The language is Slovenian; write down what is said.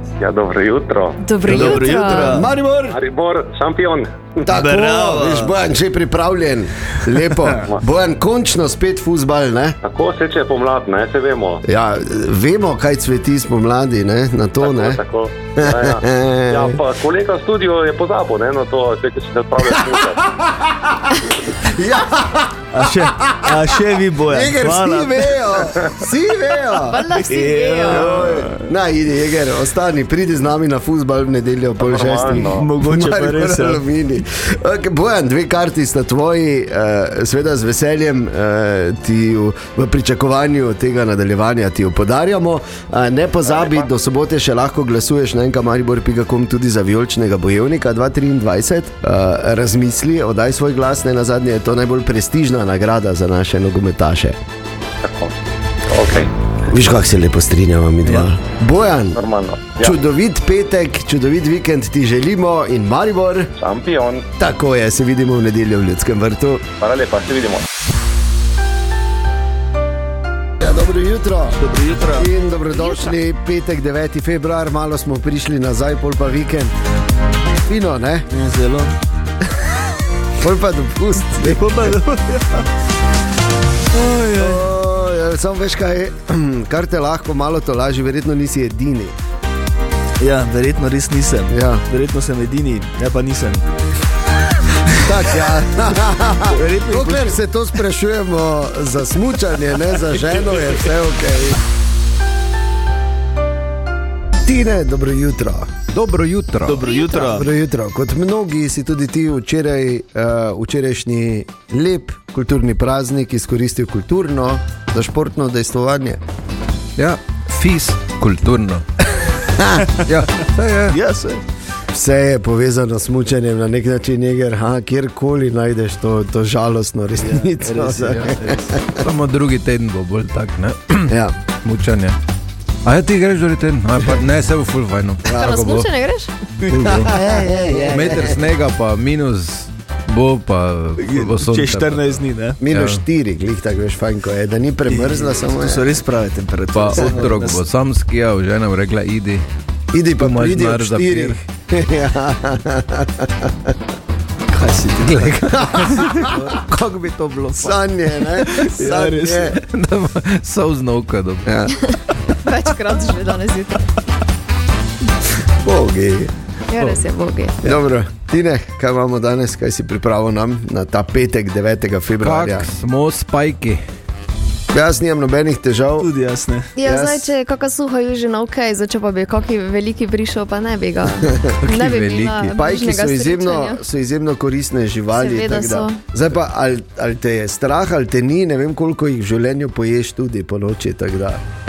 Ja, dobro jutro. Dobro jutro. Dobro jutro. Maribor! Maribor, šampion. Tako, Bravo. veš, Bojan, že pripravljen, lepo. Bojan, končno spet fusbal. Ne? Tako se če pomlad, ne, se vemo. Ja, vemo, kaj cveti spomladi, ne? na to. Ne? Tako, tako. Ja, ja. ja, pa kolega v studiu je pozabil ne, na to, zdaj, ko si se odpravljal slušati. A še, a še vi boje. Jeger, vsi vejo, vsi vejo. Valjda vsi vejo. Na, idi, jeger, ostani, pridi z nami na fusbal v nedeljo ob pol šestih. Normalno. Mogoče pa res. ja. Alumini. Okay, Bojan, dve karti sta tvoji, uh, seveda z veseljem uh, ti v, v pričakovanju tega nadaljevanja ti jo podarjamo. Uh, ne pozabi, do sobote še lahko glasuješ na enkamaribor.com tudi za vijoličnega bojevnika 2023. Uh, razmisli, oddaj svoj glas, ne na zadnje je to najbolj prestižna nagrada za naše nogometaše. Tako. Ok, Viš, kako se lepo strinjamo mi dva. Ja. Bojan, normalno. ja. Ja, čudovit petek, čudovit vikend ti želimo in Maribor. šampion, Tako je, se vidimo v nedeljo v Ljudskem vrtu. hvala lepa, se vidimo. Ja, dobro jutro. Dobro jutro. In dobrodošli jutro. petek 9. februar, malo smo prišli nazaj, pol pa vikend. Fino, ne? Ja, Zelo. Pol pa dopust. Lepo pa Ja. dobro. Oj, Sam veš kaj, kar te lahko malo to laži, verjetno nisi edini. Ja, verjetno res nisem. Ja. Verjetno sem edini, ja pa nisem. Tako, ja. Verjetno jih bo- Dokler se to sprašujemo za smutanje, ne za ženo, je vse ok. Tine, dobro jutro. Dobro jutro. Dobro jutro. Dobro jutro. Kot mnogi si tudi ti včeraj, uh, včerajšnji lep kulturni praznik izkoristil kulturno za športno dejstvovanje. Ja, fis, kulturno. ja, saj je. Ja, se. Vse je povezano s mučenjem na nek način, jeger, ha, kjerkoli najdeš to, to žalostno resnico. Ja, res, Samo drugi teden bo bolj tak, ne? ja. Mučanje. A ja ti greš drugi teden? A, pa, ne, se bo full fajno. Ja. Kaj na smuče ne greš? Meter snega pa minus bo pa bo sonce. Če 14 dni, ne? Minus Ja. 4, ja. glih tako veš, fajn, ko je, da ni premrzla, samo To je. so res prave temperature. Pa otrok bo sam skijal, žena mu rekla idi. Idi pa Tu imaš pridi ob denar za štirih. ja. Kaj si ti? Glej, Kako bi to bilo? Sanje, Ja, ne? Sanje. res. Ja, da bo Solzna oka dobro. ja. Večkrat že danes zjutraj. Bogi. Ja, res je, bogi. Dobro, Tine, kaj imamo danes, kaj si pripravil nam na ta petek 9. februarja? Kak smo spajki. Jaz nimam nobenih težav. Tudi jasne. Ja, Jaz- yes. zdaj, če je kakšna suha južina, ok, zdaj če pa bi kaki veliki prišel, pa ne bi ga. ne bi bila veliki? Pajki bližnjega so izjemno, srečanja. so izjemno koristne živali. Seveda tako da. so. Zdaj pa, ali, ali te je strah, ali te ni, ne vem koliko jih v življenju poješ tudi po noči. tako da.